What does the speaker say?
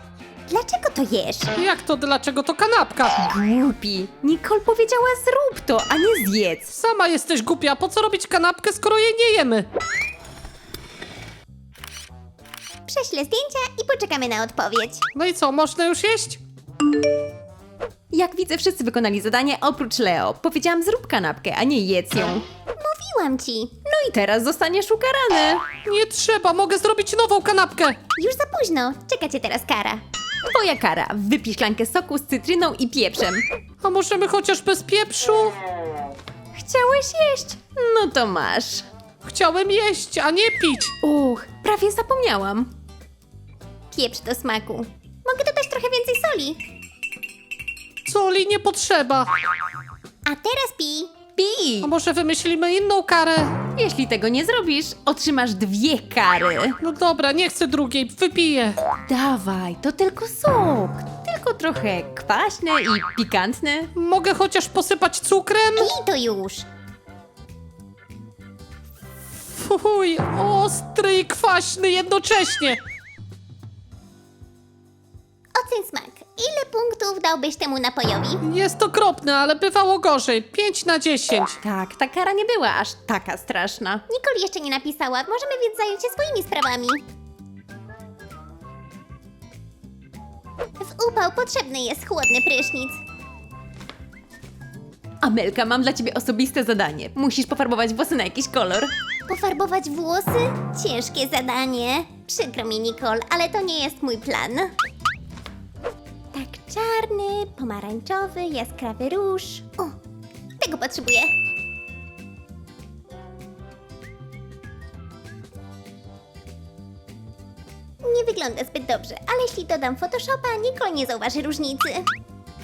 Dlaczego to jesz? Jak to dlaczego to kanapka? Głupi. Nicole powiedziała zrób to, a nie zjedz. Sama jesteś głupia, po co robić kanapkę, skoro jej nie jemy? Prześlę zdjęcia i poczekamy na odpowiedź. No i co, można już jeść? Jak widzę, wszyscy wykonali zadanie oprócz Leo. Powiedziałam zrób kanapkę, a nie jedz ją. Mówiłam ci. No i teraz zostaniesz ukarany. Nie trzeba, mogę zrobić nową kanapkę. Już za późno. Czeka cię teraz kara. Twoja kara. Wypij szklankę soku z cytryną i pieprzem. A możemy chociaż bez pieprzu? Chciałeś jeść? No to masz. Chciałem jeść, a nie pić. Uch, prawie zapomniałam. Pieprz do smaku. Mogę dodać trochę więcej soli. Soli nie potrzeba. A teraz pij. Pij! A może wymyślimy inną karę? Jeśli tego nie zrobisz, otrzymasz dwie kary. No dobra, nie chcę drugiej, wypiję. Dawaj, to tylko sok. Tylko trochę kwaśne i pikantne. Mogę chociaż posypać cukrem? Pij to już. Fuj, ostry i kwaśny jednocześnie. Oceń smak. Ile punktów dałbyś temu napojowi? Jest okropny, ale bywało gorzej. 5 na 10. Tak, ta kara nie była aż taka straszna. Nicole jeszcze nie napisała, możemy więc zająć się swoimi sprawami. W upał potrzebny jest chłodny prysznic. Amelka, mam dla ciebie osobiste zadanie. Musisz pofarbować włosy na jakiś kolor. Pofarbować włosy? Ciężkie zadanie. Przykro mi, Nicole, ale to nie jest mój plan. Czarny, pomarańczowy, jaskrawy róż. O, tego potrzebuję. Nie wygląda zbyt dobrze, ale jeśli dodam Photoshopa, Nicole nie zauważy różnicy.